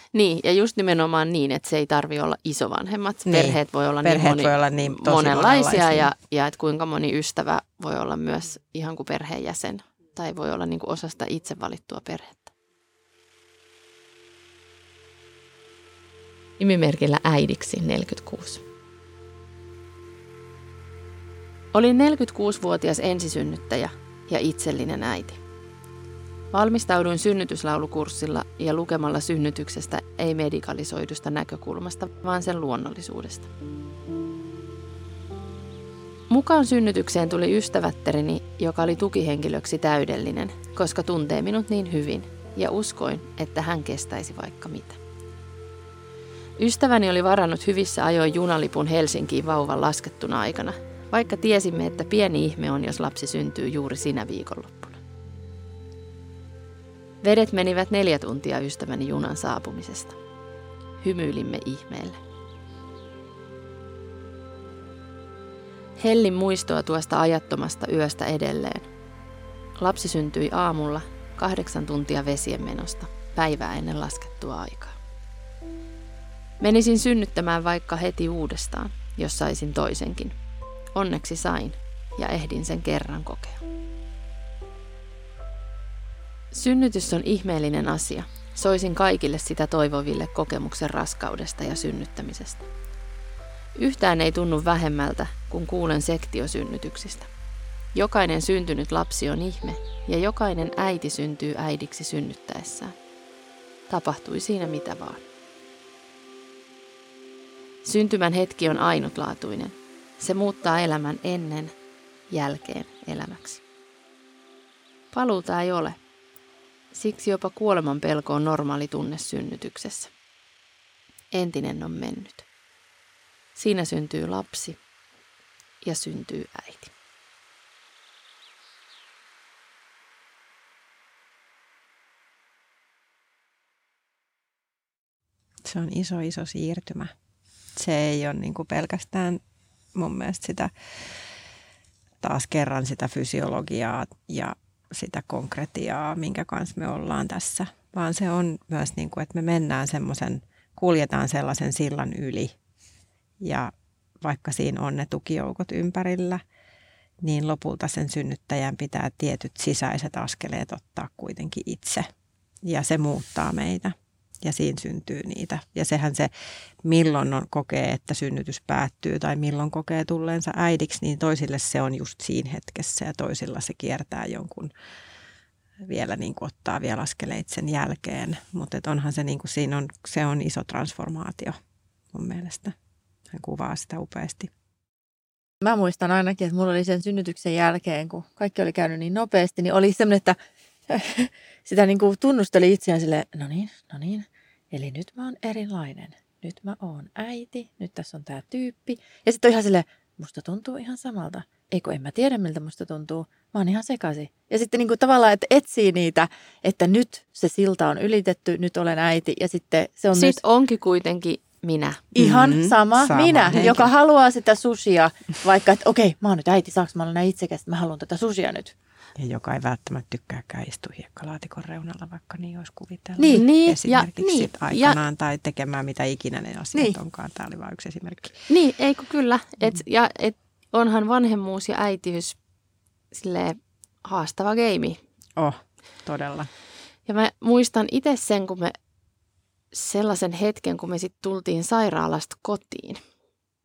Niin, ja just nimenomaan niin, että se ei tarvi olla isovanhemmat. Niin. Perheet voi olla Perheet niin, moni, voi olla niin monenlaisia, monenlaisia. ja, ja että kuinka moni ystävä voi olla myös ihan kuin perheenjäsen tai voi olla niin kuin osa sitä itse valittua perhettä. Nimimerkillä äidiksi 46. Olin 46-vuotias ensisynnyttäjä ja itsellinen äiti. Valmistauduin synnytyslaulukurssilla ja lukemalla synnytyksestä ei medikalisoidusta näkökulmasta, vaan sen luonnollisuudesta. Mukaan synnytykseen tuli ystävättäreni, joka oli tukihenkilöksi täydellinen, koska tuntee minut niin hyvin ja uskoin, että hän kestäisi vaikka mitä. Ystäväni oli varannut hyvissä ajoin junalipun Helsinkiin vauvan laskettuna aikana, vaikka tiesimme, että pieni ihme on, jos lapsi syntyy juuri sinä viikonloppuna. Vedet menivät neljä tuntia ystäväni junan saapumisesta. Hymyilimme ihmeelle. Hellin muistoa tuosta ajattomasta yöstä edelleen. Lapsi syntyi aamulla kahdeksan tuntia vesien menosta, päivää ennen laskettua aikaa. Menisin synnyttämään vaikka heti uudestaan, jos saisin toisenkin. Onneksi sain ja ehdin sen kerran kokea. Synnytys on ihmeellinen asia. Soisin kaikille sitä toivoville kokemuksen raskaudesta ja synnyttämisestä. Yhtään ei tunnu vähemmältä, kun kuulen sektiosynnytyksistä. Jokainen syntynyt lapsi on ihme ja jokainen äiti syntyy äidiksi synnyttäessään. Tapahtui siinä mitä vaan. Syntymän hetki on ainutlaatuinen. Se muuttaa elämän ennen, jälkeen elämäksi. Paluuta ei ole. Siksi jopa kuoleman pelko on normaali tunne synnytyksessä. Entinen on mennyt. Siinä syntyy lapsi ja syntyy äiti. Se on iso, iso siirtymä. Se ei ole niin pelkästään mun mielestä sitä taas kerran sitä fysiologiaa ja sitä konkretiaa, minkä kanssa me ollaan tässä, vaan se on myös niin kuin, että me mennään semmoisen, kuljetaan sellaisen sillan yli ja vaikka siinä on ne tukijoukot ympärillä, niin lopulta sen synnyttäjän pitää tietyt sisäiset askeleet ottaa kuitenkin itse ja se muuttaa meitä ja siinä syntyy niitä. Ja sehän se, milloin on, kokee, että synnytys päättyy tai milloin kokee tulleensa äidiksi, niin toisille se on just siinä hetkessä ja toisilla se kiertää jonkun vielä niin kuin ottaa vielä askeleita sen jälkeen. Mutta onhan se, niin kuin, siinä on, se on iso transformaatio mun mielestä. Hän kuvaa sitä upeasti. Mä muistan ainakin, että mulla oli sen synnytyksen jälkeen, kun kaikki oli käynyt niin nopeasti, niin oli semmoinen, että sitä niin kuin tunnusteli itseään sille, no niin, no niin, eli nyt mä oon erilainen. Nyt mä oon äiti, nyt tässä on tää tyyppi. Ja sitten on ihan sille, musta tuntuu ihan samalta. Eikö en mä tiedä, miltä musta tuntuu. Mä oon ihan sekaisin. Ja sitten niin kuin tavallaan, että etsii niitä, että nyt se silta on ylitetty, nyt olen äiti. Ja sitten se on myös Sitten onkin kuitenkin minä. ihan Mhm, sama, sama minä, henkilö. joka haluaa sitä susia, vaikka että okei, mä oon nyt äiti, saaks mä olla näin itsekäs, että mä haluan tätä susia nyt. Ja joka ei välttämättä tykkääkään istua hiekkalaatikon reunalla, vaikka niin olisi kuvitellut. Niin, niin, ja- Esimerkiksi niin, ja- aikanaan tai tekemään mitä ikinä ne asiat Niin. onkaan. Tämä oli vain yksi esimerkki. Niin, eikö kyllä. Et, ja et, onhan vanhemmuus ja äitiys silleen haastava geimi. Oh, todella. Ja mä muistan itse sen, kun me sellaisen hetken, kun me sitten tultiin sairaalasta kotiin.